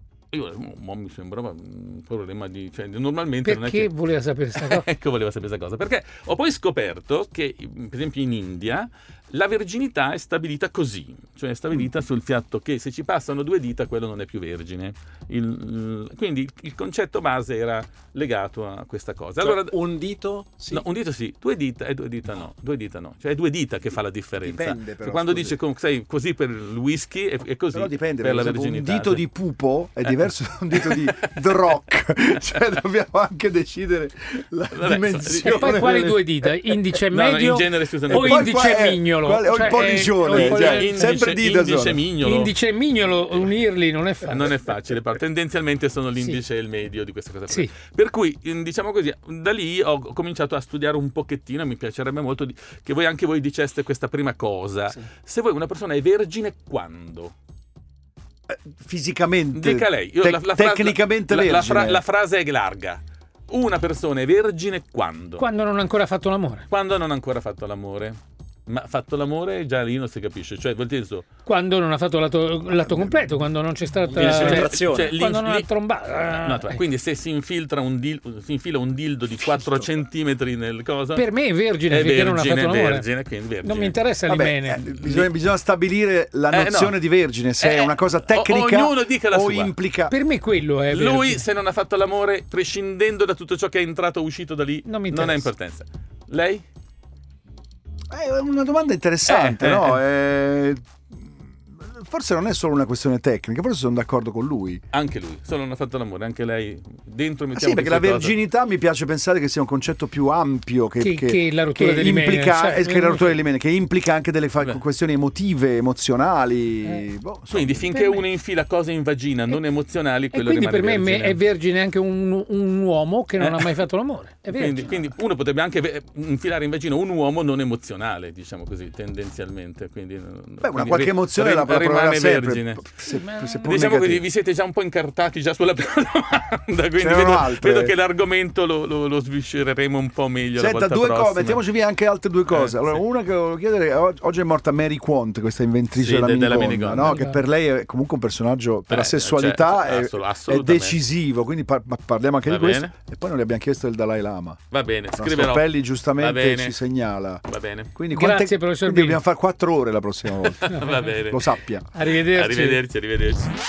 io mo- mo mi sembrava un problema di cioè, normalmente non è Perché che voleva sapere questa cosa? ecco voleva sapere questa cosa perché ho poi scoperto che per esempio in India la verginità è stabilita così cioè è stabilita sul fiatto che se ci passano due dita quello non è più vergine Il- quindi il concetto base era legato a questa cosa allora Cioè, un dito? Sì. No, un dito sì, due dita e due dita no. Due dita no. Cioè è due dita che fa la differenza. Cioè, Dipende, però, Quando scusi. dice com- sai, così per il whisky e, e così Però dipende, per per la esempio, un verginità. dito sì. Eh. di pupo è diverso da un dito di The Rock, cioè dobbiamo anche decidere la Vabbè, dimensione. E poi quali delle- due dita? Indice eh, No, no, medio in genere si usano o E poi indice qua è- mignolo? quale- o il Cioè, è- pollicione, o il cioè, pollicione. sempre dita eh, indice sola. mignolo. Indice e mignolo, unirli non è facile. non è facile, però tendenzialmente sono l'indice e il medio di questa cosa. Sì. Per cui, in- diciamo così, da lì ho cominciato a studiare un pochettino e mi piacerebbe molto di- che voi anche voi diceste questa prima cosa. Se voi una persona è vergine quando? Fisicamente, Dica lei. Io tec- la- la frase- tecnicamente la- la vergine. fra- la frase è larga. Una persona è vergine quando? Quando non ha ancora fatto l'amore. Quando non ha ancora fatto l'amore. Ma fatto l'amore già lì non si capisce. Cioè, vuol dire so, Quando non ha fatto l'atto, l'atto completo, quando non c'è stata Quindi cioè- sono Penetrazione. cioè, Quando non ha Eh. lì- trombato. No, tra- quindi se si infiltra un dil- si infila un dildo di 4 centimetri nel coso. Per me è vergine è perché non ha vergine, fatto l'amore. vergine, quindi vergine. Non mi interessa Vabbè, l'imene. eh, bisogna, bisogna stabilire la Eh, nozione no. di vergine, se Eh, è una cosa o- tecnica ognuno dica la o sua. implica. Ah. Per me quello è vergine. Lui, se non ha fatto l'amore, prescindendo da tutto ciò che è entrato o uscito da lì, Non mi non ha interessa. importanza. Lei? Eh, È una domanda interessante, Eh, eh, no? Eh, forse non è solo una questione tecnica, forse sono d'accordo con lui. Anche lui, solo non ha fatto l'amore, anche lei. Dentro Ah, mettiamo sì, perché la queste cose. verginità mi piace pensare che sia un concetto più ampio che, Che- che la rottura delle mele, implica, cioè, eh, che la rottura delle mele, che implica anche delle fa- Beh. questioni emotive, emozionali. Eh. Boh, insomma, Quindi finché Per me- uno infila cose in vagina non emozionali, E quello quindi per rimane me me- vergine. è vergine anche un, un uomo che non Eh. ha mai fatto l'amore. È Quindi, vergine. quindi uno potrebbe anche ve- infilare in vagina un uomo non emozionale, diciamo così, tendenzialmente. Quindi, Beh, una qualche emozione la, la proverà rimane sempre. vergine. se- Ma- seppur Diciamo negativa. che vi siete già un po' incartati già sulla prima domanda, quindi C'erano vedo, altre. vedo che l'argomento lo, lo- lo sviscereremo un po' meglio la Senta, volta due prossima. cose, mettiamoci via anche altre due cose. Eh, allora, sì. una che volevo chiedere, o- oggi è morta Mary Quant, questa inventrice Sì, della, de- della minigonna, minigonna. no? che per lei è comunque un personaggio per Eh, la sessualità cioè, è- assol- è, assolutamente. decisivo, quindi par- ma parliamo anche Va di questo. bene. E poi non le abbiamo chiesto del Dalai Lama. Va bene, scriverò. Strappelli Va giustamente bene. ci segnala. Va bene. Quindi Grazie, quante- professor quindi Bini. dobbiamo fare quattro ore la prossima volta. Va bene. Lo sappia. Arrivederci. Arrivederci, arrivederci.